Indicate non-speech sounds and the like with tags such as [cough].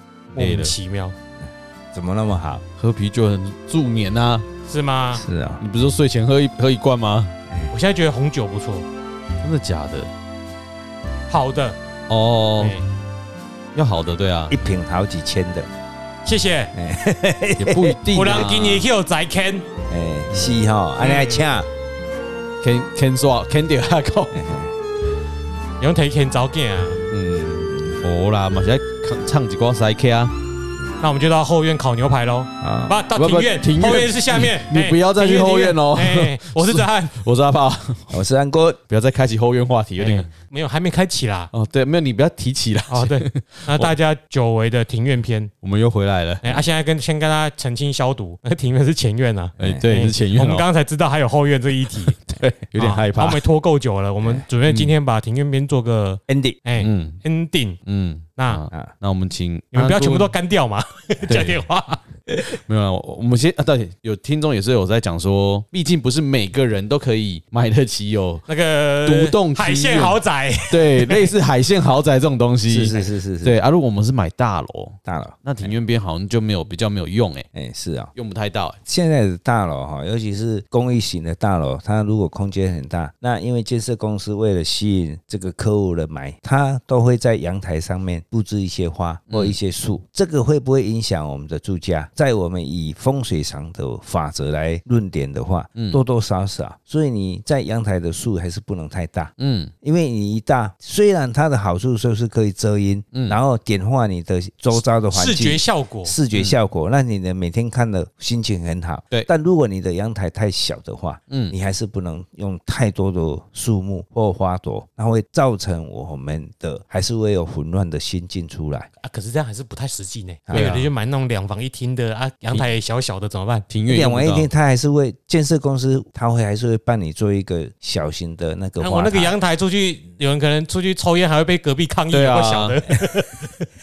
莫累名了，其妙，怎么那么好？喝啤酒很助眠啊。是吗？是啊，你不是说睡前喝一喝一罐吗？我现在觉得红酒不错，真的假的？好的，哦，哎要好的，对 [laughs] 啊一，瓶好几千的，谢谢。也不一定我啊让。今年去有宅 can，哎，是哈，安尼还请， can can 说 can 啊点下口，哎你用 take can 早点啊。嗯，哦啦，嘛是在唱唱几歌塞 K 啊，那我们就到后院烤牛排喽，啊，不到不庭不院，庭院后院是下面，你哎你不要再去庭后院喽庭院哎，我是泽汉，我是阿炮，我是安哥，不要再开启后院话 [laughs] 题，有点哎没有，还没开启 [laughs] 啦。哦，对，没有，你不要提起啦。哦，对，那大家久违的庭院篇，我们又回来了。哎，啊，现在跟先跟大家澄清消毒，那庭院是前院啊。哎，对，哎是前院哦，我们刚刚才知道还有后院这一题，对有点啊害我怕们。也拖够久了，我们准备今天把庭院篇做个 Andy，哎嗯 ending。嗯，那啊，那我们请哎你们不要全部都干掉嘛， [laughs] 讲点话。没有了。我我们先啊，对，有听众也是有在讲说，毕竟不是每个人都可以买得起有 [laughs] 那个独栋海庭鲜院豪宅，对类似海鲜豪宅这种东西。是是是是是，对啊，如果我们是买大楼，大佬，那庭院边好像就没有比较没有用哎，哎，是啊，用不太到哎。现在的大楼哈，尤其是公益型的大楼，它如果空间很大，那因为建设公司为了吸引这个客户的买，它都会在阳台上面布置一些花嗯或一些树。这个会不会影响我们的住家？在我们以风水上的法则来论点的话，嗯多多少少，所以你在阳台的树还是不能太大。嗯，因为你一大，虽然它的好处就是可以遮阴，然后点化你的周遭的环嗯视境，觉效果嗯视觉效果，那你的每天看的心情很好。对但如果你的阳台太小的话，嗯嗯，你还是不能用太多的树木或花朵，那会造成我们的还是会有混乱的心境出来。啊，可是这样还是不太实际呢。啊有的就买那种两房一厅的啊，阳台也小小的怎么办？庭院两完一用不天，它还是会建设公司，它会还是会帮你做一个小型的那个那花我那个坛阳台出去，有人可能出去抽烟还会被隔壁抗议，对啊我 [laughs] 晓得。